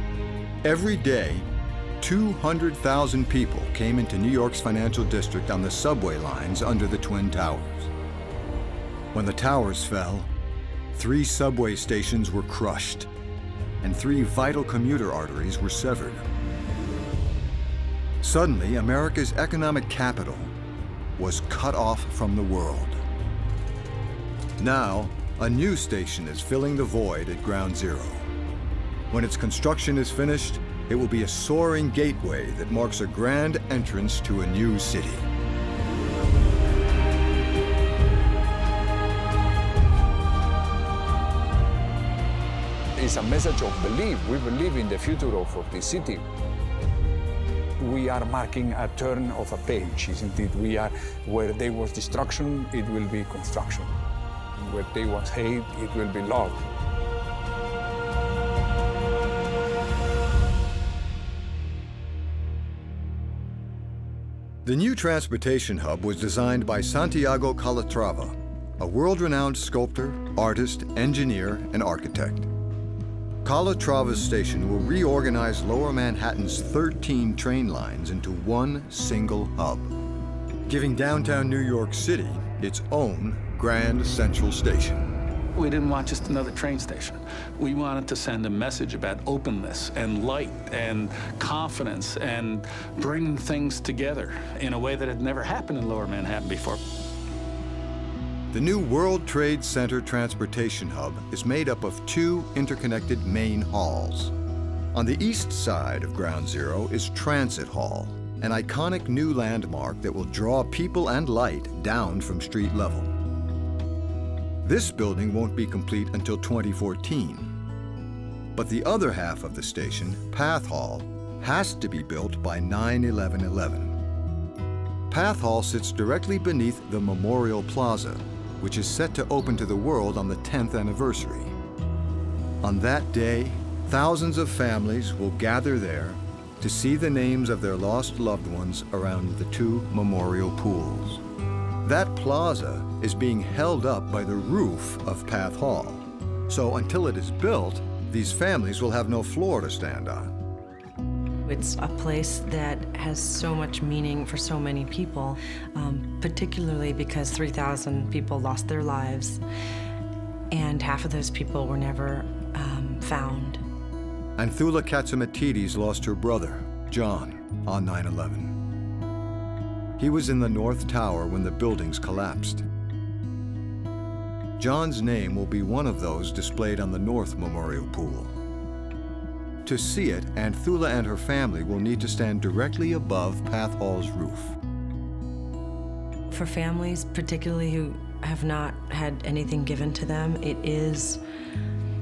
Every day, 200,000 people came into New York's financial district on the subway lines under the Twin Towers. When the towers fell, three subway stations were crushed, and three vital commuter arteries were severed. Suddenly, America's economic capital was cut off from the world. Now, a new station is filling the void at Ground Zero. When its construction is finished, it will be a soaring gateway that marks a grand entrance to a new city. It's a message of belief. We believe in the future of, the city. We are marking a turn of a page, isn't it? We are, where there was destruction, it will be construction. Where they was hate, it will be love. The new transportation hub was designed by Santiago Calatrava, a world-renowned sculptor, artist, engineer, and architect. Calatrava's station will reorganize Lower Manhattan's 13 train lines into one single hub, giving downtown New York City its own Grand Central Station. We didn't want just another train station. We wanted to send a message about openness and light and confidence and bringing things together in a way that had never happened in Lower Manhattan before. The new World Trade Center Transportation Hub is made up of two interconnected main halls. On the east side of Ground Zero is Transit Hall, an iconic new landmark that will draw people and light down from street level. This building won't be complete until 2014. But the other half of the station, Path Hall, has to be built by 9-11-11. Path Hall sits directly beneath the Memorial Plaza, which is set to open to the world on the 10th anniversary. On that day, thousands of families will gather there to see the names of their lost loved ones around the two memorial pools. That plaza is being held up by the roof of Path Hall. So until it is built, these families will have no floor to stand on. It's a place that has so much meaning for so many people, um, particularly because 3,000 people lost their lives, and half of those people were never um, found. Anthula Katsimatidis lost her brother, John, on 9 11. He was in the North Tower when the buildings collapsed. John's name will be one of those displayed on the North Memorial Pool. To see it, Anthula and her family will need to stand directly above Path Hall's roof. For families, particularly who have not had anything given to them, it is